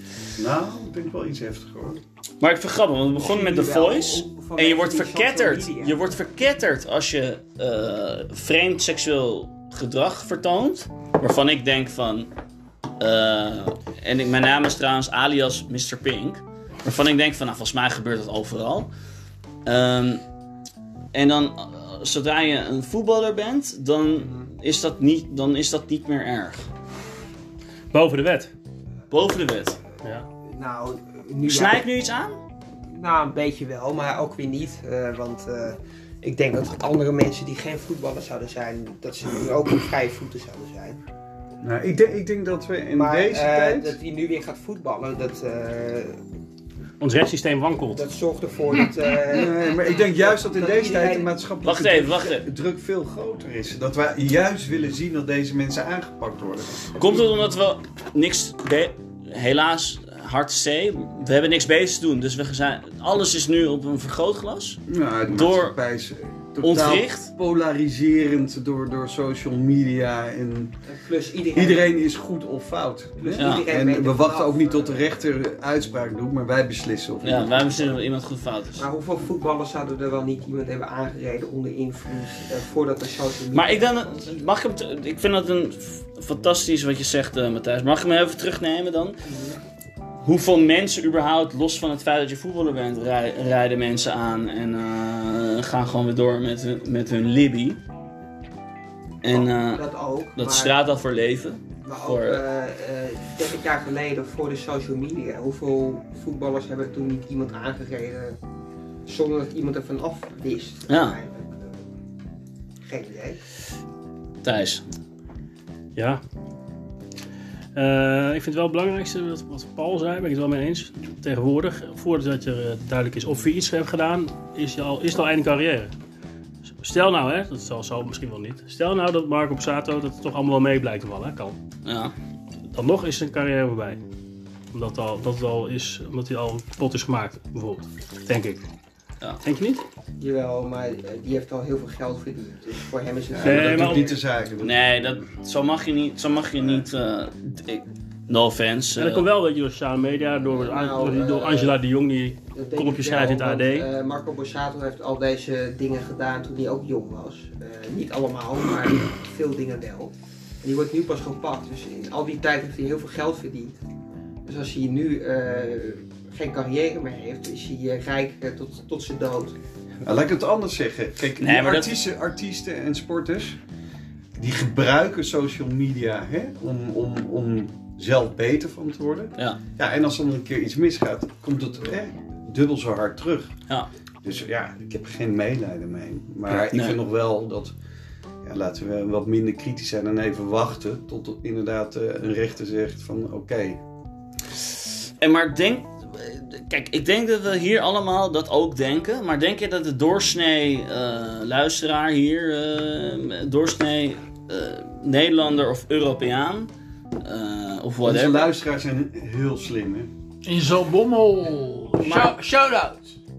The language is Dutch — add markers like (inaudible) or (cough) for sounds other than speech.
Nou, ik denk wel iets heftiger hoor. Maar ik vergrap me, want we begonnen met The Jullie wel, Voice. op- En vanwege je wordt die verketterd. social media. Je wordt verketterd als je eh, vreemd seksueel gedrag vertoont. Waarvan ik denk van. eh, en ik, mijn naam is trouwens alias Mr. Pink. Waarvan ik denk van, nou, volgens mij gebeurt dat overal. Ehm, en dan, eh, zodra je een voetballer bent, dan Mhm. is, dat niet, dan is dat niet meer erg. Ah, Boven de wet. Boven de wet. Ja. Nou, nu Snij ik nu iets aan? Nou, een beetje wel, maar ook weer niet. eh, want eh, ik denk dat andere mensen die geen voetballer zouden zijn, dat ze nu ook op vrije voeten zouden zijn. Nou, ik, denk, ik denk dat we in maar deze eh, tijd... dat hij nu weer gaat voetballen, dat, eh, Ons rechtssysteem wankelt. dat zorgt ervoor dat... eh, Nee, maar ik (laughs) denk juist dat in Dat deze iedereen- tijd de maatschappelijke Wacht even, druk- wacht even. druk veel groter is. Dat wij juist willen zien dat deze mensen aangepakt worden. Komt het omdat we niks. be- helaas, hard C. We hebben niks beters te doen. Dus we zijn, alles is nu op een vergrootglas. Nou, de Door- maatschappij is eh, totaal Ontwricht? polariserend door, door social media. En plus iedereen... iedereen is goed of fout. hè? Ja. iedereen weet En we het wachten vanaf. ook niet tot de rechter uitspraak doet, maar wij beslissen of Ja, wij bezinnen dat iemand goed fout is. Maar hoeveel voetballers zouden er wel niet iemand hebben aangereden onder invloed eh, voordat er social media... Maar ik dan. Mag ik hem. te- Ik vind dat een. f- Fantastisch wat je zegt, eh, Matthijs. Mag ik hem even terugnemen dan? Hoeveel mensen überhaupt, los van het feit dat je voetballer bent, rij- rijden mensen aan en eh, gaan gewoon weer door met, hun- met hun libby. En eh, Dat ook. dat maar- straat al voor leven. Maar Voor- ook eh, eh, 30 jaar geleden voor de social media. Hoeveel voetballers hebben toen niet iemand aangereden zonder dat iemand er vanaf wist? Ja. uiteindelijk? Geen idee. Thijs. Ja. Eh, ik vind het wel het belangrijkste wat, wat Paul zei, ben ik het wel mee eens. Tegenwoordig, voordat je eh, duidelijk is of je iets hebt gedaan, is, je al, is het al einde carrière. Stel nou, hè, dat zal, zal misschien wel niet. Stel nou dat Marco Passato dat het toch allemaal wel mee blijkt te vallen, hè, kan. Ja. dan nog is zijn carrière voorbij. Omdat, al, dat het al is, omdat hij al kapot is gemaakt, bijvoorbeeld. Denk ik. Ja. Denk je niet? Jawel, maar eh, die heeft al heel veel geld verdiend. Dus voor hem is het... Nee, dat maar- doet niet de zaken. Nee, dat, zo mag je niet. Zo mag je niet eh, ik- no offense. en dat eh, komt wel weet je, door sociale media, door, Nou, door die- door eh, Angela de Jong. Die, Dat denk ik Kolompje wel, schrijft in het want, AD. eh, Marco Borsato heeft al (clears throat) deze dingen gedaan toen hij ook jong was. Eh, niet allemaal, maar veel dingen wel. Die wordt nu pas gepakt. Dus in al die tijd heeft hij heel veel geld verdiend. Dus als hij nu eh, geen carrière meer heeft, is hij eh, rijk eh, tot, tot zijn dood. Nou, laat ik het anders zeggen. Kijk, Nee, die maar dat- artiesten, artiesten en sporters, die gebruiken social media hè, om, om, om zelf beter van te worden. Ja. Ja, en als dan een keer iets misgaat, komt het hè, dubbel zo hard terug. Ja. Dus ja, ik heb geen medelijden mee. Maar ik Nee. vind nog wel dat, ja, laten we wat minder kritisch zijn en even wachten tot er inderdaad eh, een rechter zegt van oké. En maar denk. Kijk, ik denk dat we hier allemaal dat ook denken. Maar denk je dat de doorsnee eh, luisteraar hier, eh, doorsnee eh, Nederlander of Europeaan eh, of Onze whatever. luisteraars zijn heel slim hè. In zo'n bommel. Maar- Shout-out.